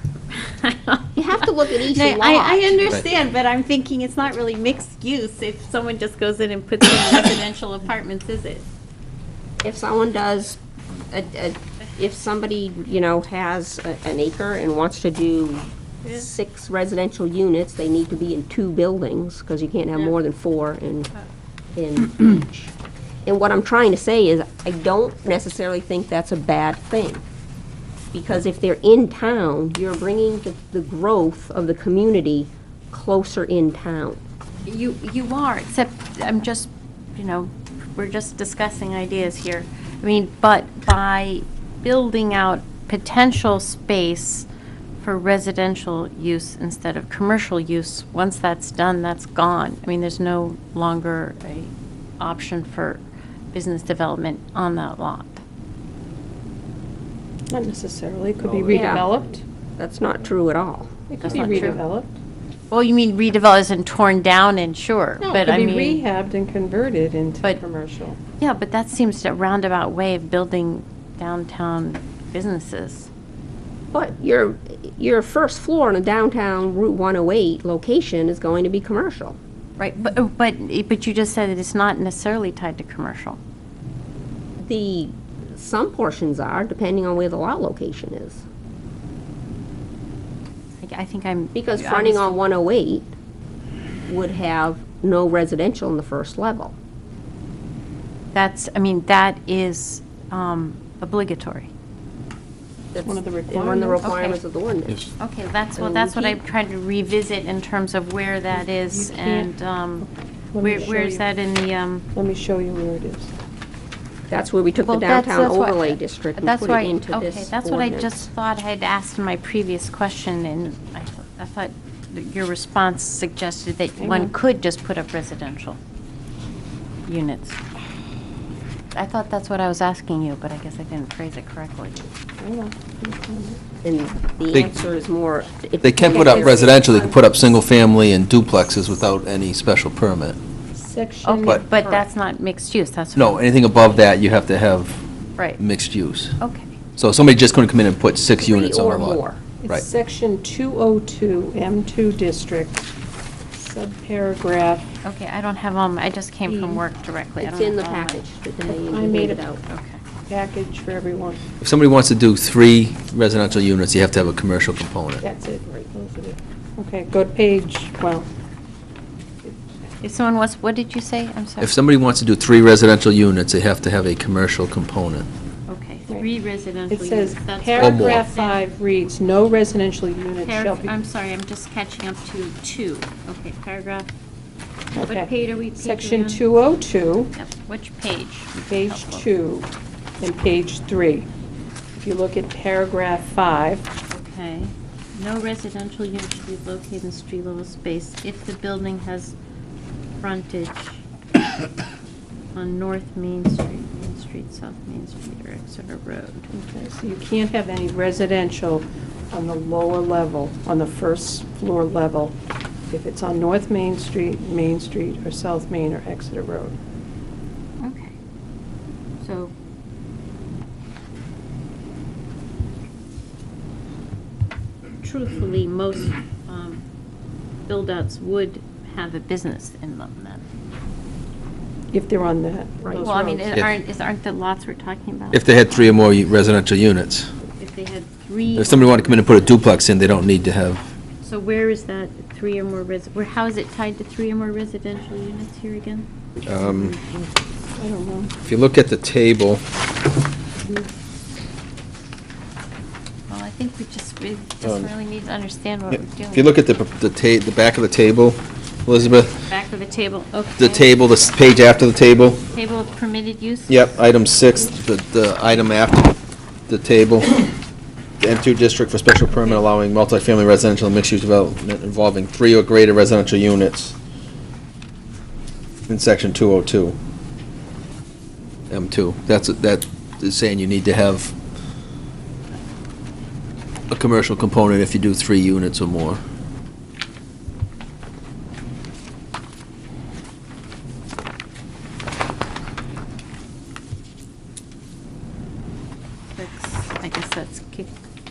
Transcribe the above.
You have to look at each No, lot. I, I understand, but I'm thinking it's not really mixed use if someone just goes in and puts in residential apartments, is it? If someone does, a- a- if somebody, you know, has a- an acre and wants to do Yeah. six residential units, they need to be in two buildings, because you can't have Yeah. more than four in, in each. And what I'm trying to say is, I don't necessarily think that's a bad thing. Because if they're in town, you're bringing the, the growth of the community closer in town. You, you are, except I'm just, you know, we're just discussing ideas here. I mean, but by building out potential space for residential use instead of commercial use, once that's done, that's gone. I mean, there's no longer a option for business development on that lot. Not necessarily, it could be Yeah. redeveloped. That's not true at all. It Oh, could That's be not true. redeveloped. Well, you mean redevelop isn't torn down and sure, No, but I mean. It could be rehabbed and converted into But- commercial. Yeah, but that seems a roundabout way of building downtown businesses. But your, your first floor in a downtown Route 108 location is going to be commercial. Right, but, oh, but, but you just said that it's not necessarily tied to commercial. The, some portions are, depending on where the lot location is. I- I think I'm. Because I fronting was- on 108 would have no residential in the first level. That's, I mean, that is um, obligatory. That's One of the One of the requirements. requirements of the ordinance. Yes. Okay, that's what, And that's we what I keep- tried to revisit in terms of where that is You can't- and um, Let me where, show where is you. that in the, um, Let me show you where it is. That's where we took the Well, that's- downtown that's why- overlay district and that's put why- it into Okay, this that's what I just ordinance. thought I'd asked in my previous question, and I th- I thought that your response suggested that Hang one on. could just put up residential units. I thought that's what I was asking you, but I guess I didn't phrase it correctly. Hang on. And the They- answer is more. it- They can put up there's- residential, they can put up single-family and duplexes without any special permit. Section, Okay, But- Oh, but that's not mixed use, that's. No, what- anything above that, you have to have Right, mixed use. okay. So somebody just going to come in and put six Three units on or a lot. more. Right. it's section 202, M2 district, subparagraph. Okay, I don't have, um, I just came from work directly. I Mm. It's don't in the have all my- package today. and I we made handed it. out. Okay. package for everyone. If somebody wants to do three residential units, you have to have a commercial component. That's it, right, those are it. Okay, go to page, well, If someone wants, what did you say? I'm sorry. If somebody wants to do three residential units, they have to have a commercial component. Okay, Right. three residential it units. says that's what- Or more. paragraph five reads, no residential unit shall Parag- be. I'm sorry, I'm just catching up to two. Okay, paragraph, what Okay. page are we? page are we Section on? 202. Yep, which page? would be page helpful? two and page three. If you look at paragraph five, Okay. No residential unit should be located in street level space if the building has frontage on North Main Street, Main Street, South Main Street, or Exeter Road. okay, so you can't have any residential on the lower level, on the first floor level, if it's on North Main Street, Main Street, or South Main, or Exeter Road. Okay. So. Truthfully, most um, build-outs would have a business in them then. If they're on that, Right. those Well, I mean, roads. it Yeah. aren't, is- aren't the lots we're talking about? If they had three or more u- residential units. If they had three. If somebody wanted to come in and put a duplex in, they don't need to have, So where is that three or more resi, where, how is it tied to three or more residential units here again? um, I don't know. if you look at the table, Well, I think we just, we just Um, really need to understand what we're doing. if you look at the, p- the ta, the back of the table, Elizabeth, Back of the table, okay. the table, the s- page after the table, Table of permitted use? Yep, item six, the, the item after the table, the M2 district for special permit allowing multifamily residential and mixed-use development involving three or greater residential units in section 202. M2, that's, that is saying you need to have a commercial component if you do three units or more.